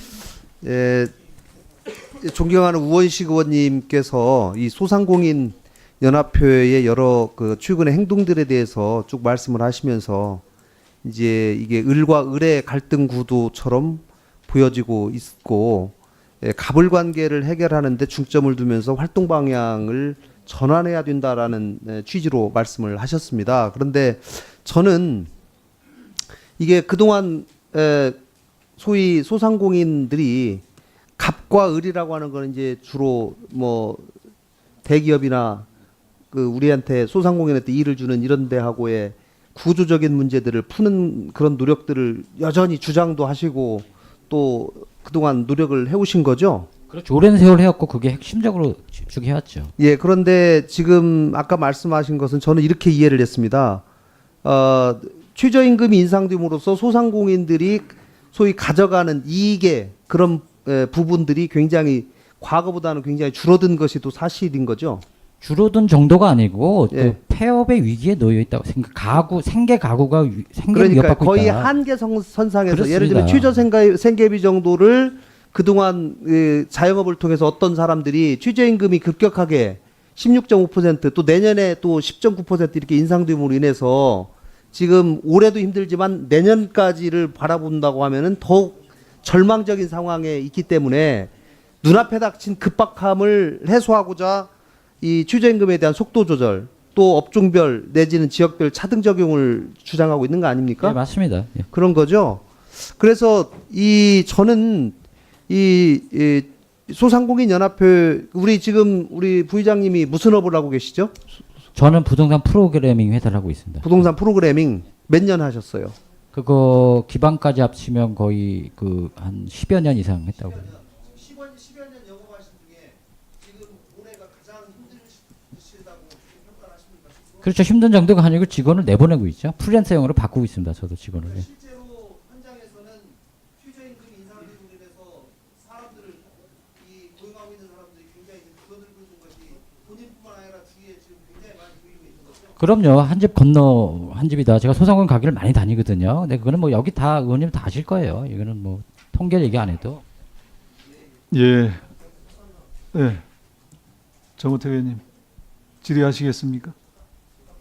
예. 존경하는 우원식 의원님께서 이 소상공인 연합회의 여러 그 최근의 행동들에 대해서 쭉 말씀을 하시면서 이제 이게 을과 을의 갈등 구도처럼 보여지고 있고 예, 갑을 관계를 해결하는데 중점을 두면서 활동 방향을 전환해야 된다라는 예, 취지로 말씀을 하셨습니다. 그런데 저는 이게 그동안 에, 소위 소상공인들이 갑과 을이라고 하는 거는 이제 주로 뭐 대기업이나 그 우리한테 소상공인한테 일을 주는 이런 데하고의 구조적인 문제들을 푸는 그런 노력들을 여전히 주장도 하시고 또 그동안 노력을 해오신 거죠. 그렇죠. 오랜 세월 해왔고 그게 핵심적으로 주- 쭉 해왔죠. 예, 그런데 지금 아까 말씀하신 것은 저는 이렇게 이해를 했습니다. 어, 최저임금이 인상됨으로써 소상공인들이 소위 가져가는 이익의 그런 에, 부분들이 굉장히 과거보다는 굉장히 줄어든 것이 또 사실인 거죠. 줄어든 정도가 아니고 또 예. 폐업의 위기에 놓여 있다고 생각. 가구 생계 가구가 위- 생계를 그러니까 거의. 한계 선- 선상에서 예를 그렇습니다. 들면 최저 생계, 생계비 정도를 그동안 그 자영업을 통해서 어떤 사람들이 최저임금이 급격하게 16.5%또 내년에 또 10.9% 이렇게 인상됨으로 인해서 지금 올해도 힘들지만 내년까지를 바라본다고 하면은 더욱 절망적인 상황에 있기 때문에 눈앞에 닥친 급박함을 해소하고자 이 최저임금에 대한 속도 조절 또 업종별 내지는 지역별 차등 적용을 주장하고 있는 거 아닙니까? 예, 맞습니다. 예. 그런 거죠. 그래서 이 저는 이, 이 소상공인 연합회 우리 지금 우리 부의장님이 무슨 업을 하고 계시죠? 저는 부동산 프로그래밍 회사를 하고 있습니다. 부동산 프로그래밍 몇 년 하셨어요? 그거 기반까지 합치면 거의 그 한 10여 년 이상 했다고. 10여, 10여 년 영업하신 중에 지금 올해가 가장 힘드시다고 평가를 하십니까? 그렇죠. 힘든 정도가 아니고 직원을 내보내고 있죠. 프리랜서형으로 바꾸고 있습니다. 저도 직원을. 예. 실제로 현장에서는 최저임금 인상으로 인해서 사람들을 이 고용하고 있는 사람들이 굉장히 줄어들고 있는 것이 본인뿐만 아니라 주위에 지금 굉장히 많이 보이고 있는 거죠. 그럼요. 한 집 건너 한 집이다. 제가 소상공인 가게를 많이 다니거든요. 근데 그거는 뭐 여기 다 의원님 다 아실 거예요. 이거는 뭐 통계 얘기 안 해도. 예. 네. 정호태 의원님 질의하시겠습니까?